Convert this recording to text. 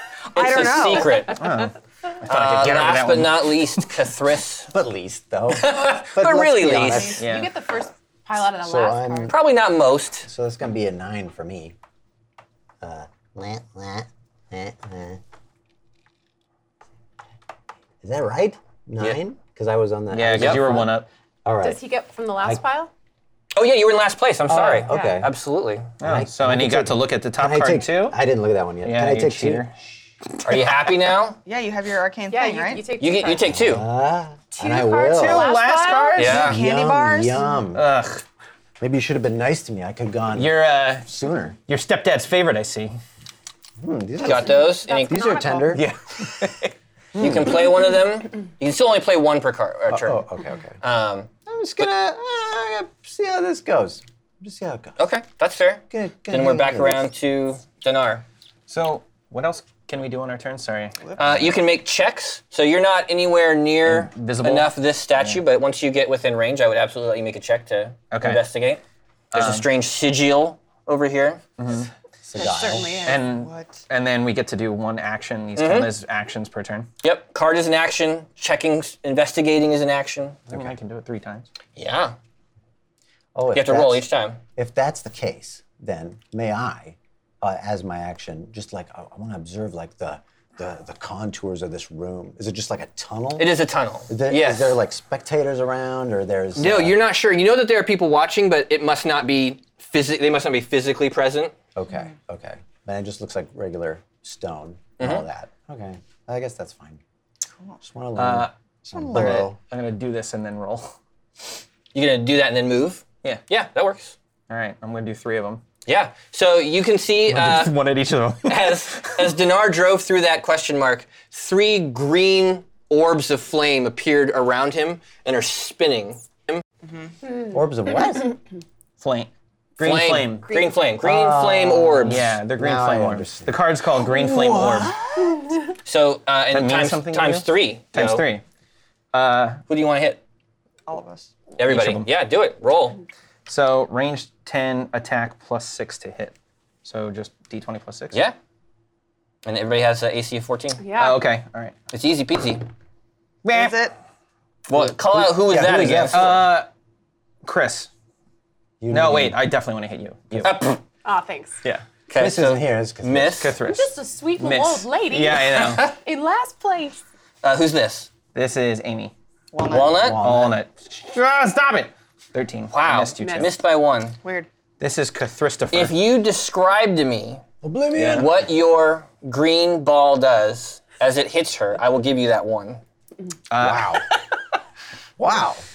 it's don't a know. secret. Oh. I thought I could get Uh, over last that but one. not least, Cathris. But least though. but But let's really be least. honest. Yeah. You get the first pile out of the So last I'm- card. Probably not most. So that's gonna be a nine for me. Uh, wah, wah, wah, wah. Is that right? Nine? Because I was on the. yeah, because you were one up. All right. Does he get from the last pile? Oh yeah, you were in last place. I'm sorry. okay. Absolutely. Oh, so and he got to look at the top Can I card take too. I didn't look at that one yet. yeah, Can I you take cheater. Are you happy now? Yeah, you have your arcane Yeah, thing, you, right? you take You two get you cards. take two. two? Ah, and I cards, will. two last Last pile? cards? Yeah. Candy yum, bars? Yum. Ugh, Maybe you should have been nice to me. I could have gone your uh, sooner. your stepdad's favorite, I see. Hmm, these are, Got those? And you, these are tender. Yeah. you can play one of them. You can still only play one per card or turn. Oh, okay, okay. Um, I'm just gonna uh, see how this goes. Just see how it goes. okay, that's fair. Good, good, Then we're good, back good. around to Dinar. So what else can we do on our turn? Sorry. Uh, you can make checks, so you're not anywhere near Visible? enough this statue. But once you get within range, I would absolutely let you make a check to Okay. investigate. There's a strange sigil over here. Oh, Certainly is. And What? and then we get to do one action. These count as actions per turn. Yep, card is an action. Checking, investigating is an action. I mean, I can do it three times. Yeah, Oh, you have to roll each time. If that's the case, then may I, uh, as my action, just like I, want to observe like the, the the contours of this room. Is it just like a tunnel? It is a tunnel. Is there, yes. is there like spectators around, or there's No, uh, you're not sure. You know that there are people watching, but it must not be physic. They must not be physically present. uh, okay, okay. Then it just looks like regular stone and Mm-hmm. all that. Okay, I guess that's fine. Cool. Just want to learn. Uh, Alert. Hello. I'm gonna do this and then roll. You're gonna do that and then move. Yeah. Yeah, that works. All right. I'm gonna do three of them. Yeah. So you can see uh, one at each of them. as as Dinar drove through that question mark, three green orbs of flame appeared around him and are spinning. Orbs of what? Flame. Green flame. Ah, Green flame. Green flame orbs. Yeah, they're green Now flame I orbs. understand. The card's called Green Flame Orb. So uh, and means times something to times you? three. Times So three. Who do you want to hit? All of us. Everybody. Yeah, do it. Roll. So range 10, attack plus six to hit. So just d20 plus six? Yeah. And everybody has an AC of 14. Yeah. Oh, okay. All right. It's easy peasy. Is it? Well, call out who was yeah, that who was against. that? Uh, Chris. You No, mean- wait. I definitely want to hit you. You. Ah, thanks. Yeah. Okay, This so isn't here. It's 'cause- Miss. Kithris. Just a sweet little old Miss. lady Yeah, I know. in last place. Uh, who's this? this is Amy. Walnut. Walnut? Walnut. Ah, stop it. 13. Wow. I missed you two. Missed by one. Weird. This is Cathristopher. If you describe to me Oblivion. what your green ball does as it hits her, I will give you that one. Wow. wow.